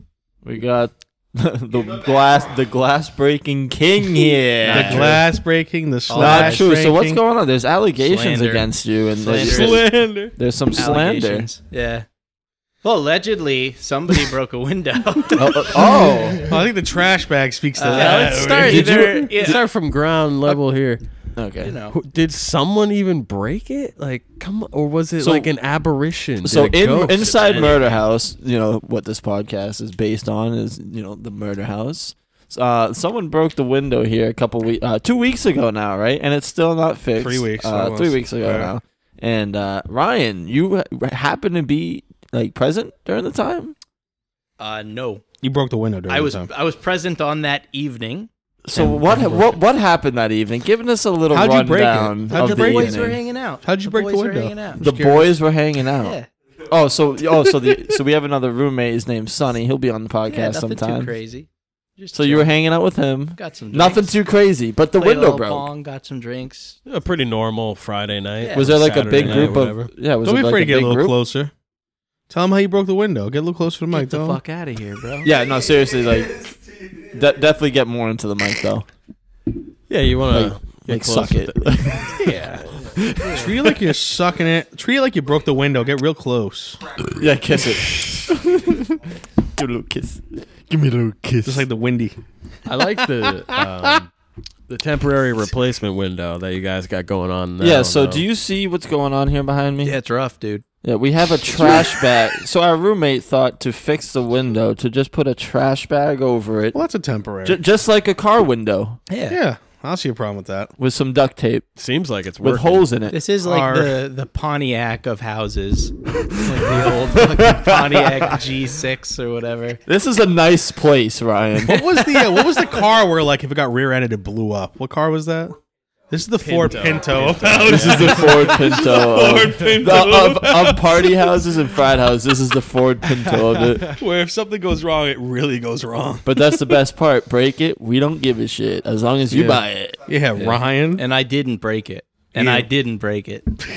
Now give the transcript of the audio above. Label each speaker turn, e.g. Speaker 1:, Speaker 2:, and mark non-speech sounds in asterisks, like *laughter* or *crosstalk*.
Speaker 1: We got *laughs* the glass, the glass breaking king here.
Speaker 2: Not
Speaker 3: the
Speaker 2: true. Oh,
Speaker 3: glass breaking, the
Speaker 1: Not
Speaker 3: slash
Speaker 1: true. So what's
Speaker 3: breaking.
Speaker 1: going on? There's allegations
Speaker 2: Slander.
Speaker 1: against you, and there's,
Speaker 2: Slander.
Speaker 3: Slander.
Speaker 1: there's some slander.
Speaker 2: allegations. Yeah. Well, allegedly,
Speaker 1: *laughs*
Speaker 2: somebody broke a window. *laughs*
Speaker 1: Oh,
Speaker 3: I think the trash bag speaks to
Speaker 2: Uh,
Speaker 3: that.
Speaker 2: let's start
Speaker 4: Did
Speaker 2: either.
Speaker 4: you
Speaker 2: yeah,
Speaker 4: start from ground level here?
Speaker 2: you
Speaker 1: oh, okay.
Speaker 2: know,
Speaker 4: Who- Did someone even break it? Like, come, on, or was it
Speaker 1: So-
Speaker 4: like an aberration? Did
Speaker 1: So
Speaker 4: a
Speaker 1: in,
Speaker 4: ghost?
Speaker 1: inside Murder House, you know what this podcast is based on is you know the Murder House. So, Uh, someone broke the window here a couple weeks, uh, two weeks ago now, right? And it's still not fixed.
Speaker 3: Three weeks,
Speaker 1: Uh, three
Speaker 3: almost.
Speaker 1: weeks ago
Speaker 3: Yeah.
Speaker 1: now. And uh, Ryan, you ha- happened to be like present during the time.
Speaker 2: uh, no,
Speaker 3: You broke the window during
Speaker 2: I was
Speaker 3: the time.
Speaker 2: I was present on that evening.
Speaker 1: So what what what happened that evening? Giving us a little
Speaker 3: How'd you break it?
Speaker 1: rundown
Speaker 3: How'd
Speaker 1: of
Speaker 3: you
Speaker 1: the
Speaker 3: break it?
Speaker 2: Boys
Speaker 1: evening.
Speaker 2: were hanging out.
Speaker 3: How'd you break the
Speaker 2: boys were
Speaker 3: window?
Speaker 2: hanging out.
Speaker 1: the boys were hanging out.
Speaker 2: Yeah,
Speaker 1: Oh, so oh, so the so we have another roommate. His name's Sonny. He'll be on the podcast
Speaker 2: yeah, nothing
Speaker 1: sometime.
Speaker 2: too crazy. Just
Speaker 1: So you were
Speaker 2: chilling.
Speaker 1: hanging out with him.
Speaker 2: got some
Speaker 1: Nothing
Speaker 2: drinks,
Speaker 1: too crazy, but the
Speaker 2: played a
Speaker 1: window
Speaker 2: little
Speaker 1: broke.
Speaker 2: Pong, got some drinks.
Speaker 4: a pretty normal Friday night.
Speaker 2: Yeah.
Speaker 1: Was there like
Speaker 4: Saturday
Speaker 1: a big
Speaker 4: night,
Speaker 1: group
Speaker 4: whatever.
Speaker 1: of yeah? Was
Speaker 3: Don't be
Speaker 1: it like
Speaker 3: afraid to
Speaker 1: a
Speaker 3: get a
Speaker 1: big
Speaker 3: little
Speaker 1: group?
Speaker 3: closer. Tell him how you broke the window. Get a little closer to the mic,
Speaker 2: Get the
Speaker 3: though.
Speaker 2: fuck out of here, bro.
Speaker 1: Yeah, no, seriously, like de- definitely get more into the mic though.
Speaker 4: Yeah, you want
Speaker 1: Like-
Speaker 4: to
Speaker 1: Like suck it.
Speaker 4: Yeah.
Speaker 3: Treat it like you're sucking it. Treat it like you broke the window. Get real close.
Speaker 1: *laughs* yeah, kiss it. Give me a little kiss. Give me a little kiss.
Speaker 3: Just like the windy.
Speaker 4: I like
Speaker 1: *laughs*
Speaker 4: the um, the temporary replacement window that you guys got going on. Now,
Speaker 1: yeah. So
Speaker 4: though.
Speaker 1: do you see what's going on here behind me?
Speaker 2: Yeah, it's rough, dude.
Speaker 1: Yeah, we have a trash bag. So our roommate thought to fix the window to just put a trash bag over it,
Speaker 3: Well, that's a temporary.
Speaker 1: J- just like a car window
Speaker 2: Yeah.
Speaker 3: yeah, I don't see a problem with that.
Speaker 1: with some duct tape
Speaker 4: Seems like it's
Speaker 1: with
Speaker 4: working.
Speaker 1: holes in it.
Speaker 2: This is like
Speaker 3: Are-
Speaker 2: the, the Pontiac of
Speaker 1: *laughs*
Speaker 2: houses, like the old fucking Pontiac G6 or whatever.
Speaker 1: This is a nice place, Ryan.
Speaker 3: What was the uh, what was the car where like if it got rear-ended it blew up? What car was that? This is the Ford Pinto.
Speaker 1: this is the Ford Pinto. of- the- of, of party houses and frat houses. This is the Ford Pinto of it.
Speaker 3: *laughs* where if something goes wrong, it really goes wrong.
Speaker 1: But that's the best part. Break it. We don't give a shit as long as you
Speaker 3: Yeah.
Speaker 1: buy it.
Speaker 3: *laughs* Yeah, Ryan.
Speaker 2: And I didn't break it. And
Speaker 3: Yeah.
Speaker 2: I didn't break it.